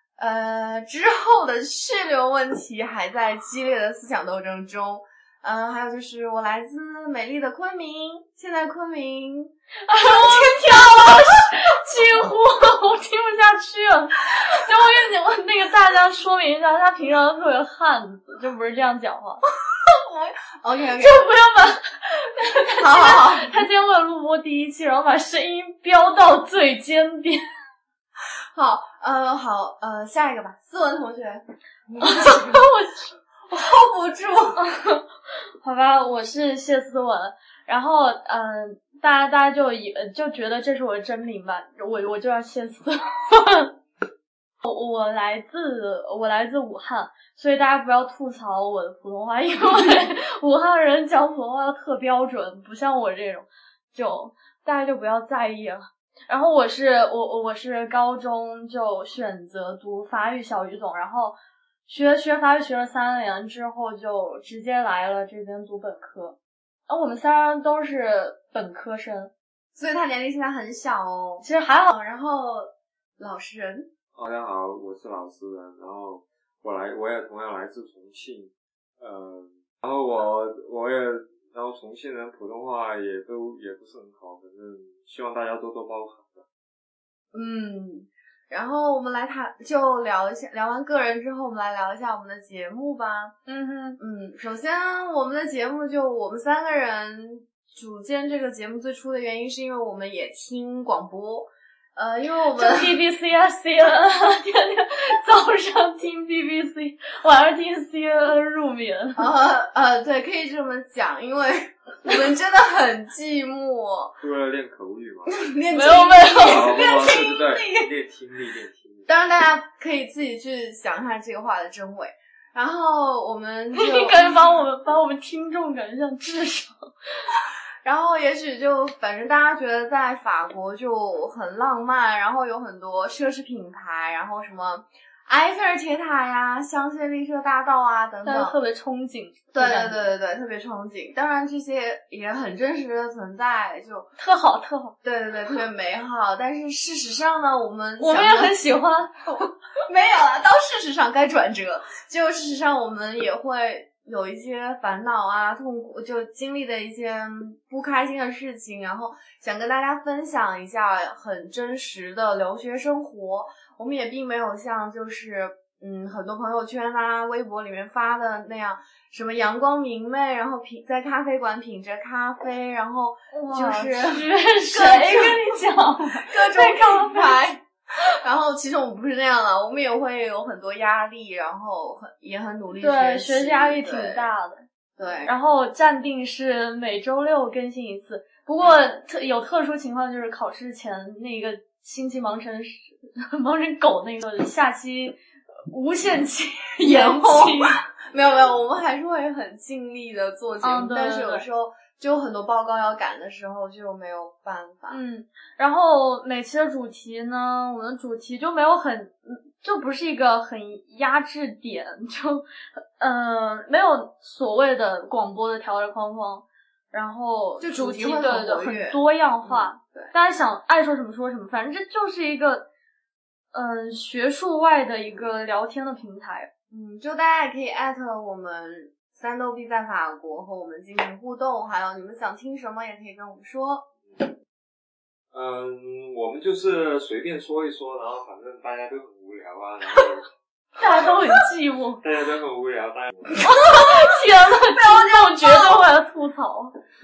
呃，之后的续留问题还在激烈的思想斗争中。嗯、还有就是我来自美丽的昆明，现在昆明几乎我听不下去了。就我跟你我那个大家说明一下，他平常特别汉子，就不是这样讲话， OK OK，就不要把好好好，他今天为了录播第一期，然后把声音飙到最尖点。好，呃，好，呃，下一个吧，思文同学，我 hold 不住， 好吧，我是谢思文，然后嗯、呃大家大家就以呃就觉得这是我的真名吧，我我就叫谢思文。 我我来自我来自武汉，所以大家不要吐槽我的普通话，因为 武汉人讲普通话特标准，不像我这种，就大家就不要在意了。然后我是我我是高中就选择读法语小语种，然后学学法语学了三年之后，就直接来了这边读本科。啊，我们仨人都是本科生，所以他年龄现在很小哦其。实还好。好，然后老实人，大家好，我是老实人，然后我来，我也同样来自重庆，呃，然后我我也，然后重庆人普通话也都也不是很好，反正希望大家多多包涵吧。嗯，然后我们来谈，就聊一下，聊完个人之后，我们来聊一下我们的节目吧。嗯哼，嗯，首先我们的节目就我们三个人组建这个节目，最初的原因是因为我们也听广播，呃，因为我就们 BBC 啊，CNN，天 天早上听 BBC，晚上听 CNN 入眠。呃呃，对，可以这么讲，因 为我们真的很寂寞，是为了练口语 嘛？练没有没有，然后对对对，练听力，练听力。当然，大家可以自己去想一下这个话的真伪。然后我们 就你感觉把我们把我们听众感觉像智商。然后也许就反正大家觉得在法国就很浪漫，然后有很多奢侈品牌，然后什么埃菲尔铁塔呀、香榭丽舍大道啊等但是特等。别憧憬，对对，对对对，特别憧憬。当然这些也很真实的存在，就特好特好，对对对，特别美好。但是事实上呢，我们我们想也的很喜欢。 没有了，到事实上该转折。就事实上，我们也会有一些烦恼啊、痛苦，就经历的一些不开心的事情，然后想跟大家分享一下很真实的留学生活。我们也并没有像就是嗯很多朋友圈啊、微博里面发的那样，什么阳光明媚，然后品在咖啡馆品着咖啡，然后 就是谁跟你讲？各种在干嘛品牌。 然后其实我们不是那样的，我们也会有很多压力，然后很也很努力对，学学习习压力挺对大的。对，然后暂定是每周六更新一次，不过特有特殊情况就是考试前那个星期忙成 忙成狗那个下期呃无限期延延后期，没有没有，我们还是会很尽力的做节目，嗯对但对是有对时候就有很多报告要赶的时候就没有办法。嗯，然后每期的主题呢，我们的主题就没有很，就不是一个很压制点，就嗯、呃没有所谓的广播的条列框框，然后就主主题题会很对对活跃很多样化，嗯对大家想爱说什么说什么，反正这就是一个嗯、呃学术外的一个聊天的平台，嗯，就大家也可以艾特我们三逗币在法国和我们进行互动，还有你们想听什么也可以跟我们说。嗯，我们就是随便说一说，然后反正大家都很无聊啊，然后，大家都很寂寞 大家都很无聊， 大家，天呐，激动决断，我要吐槽。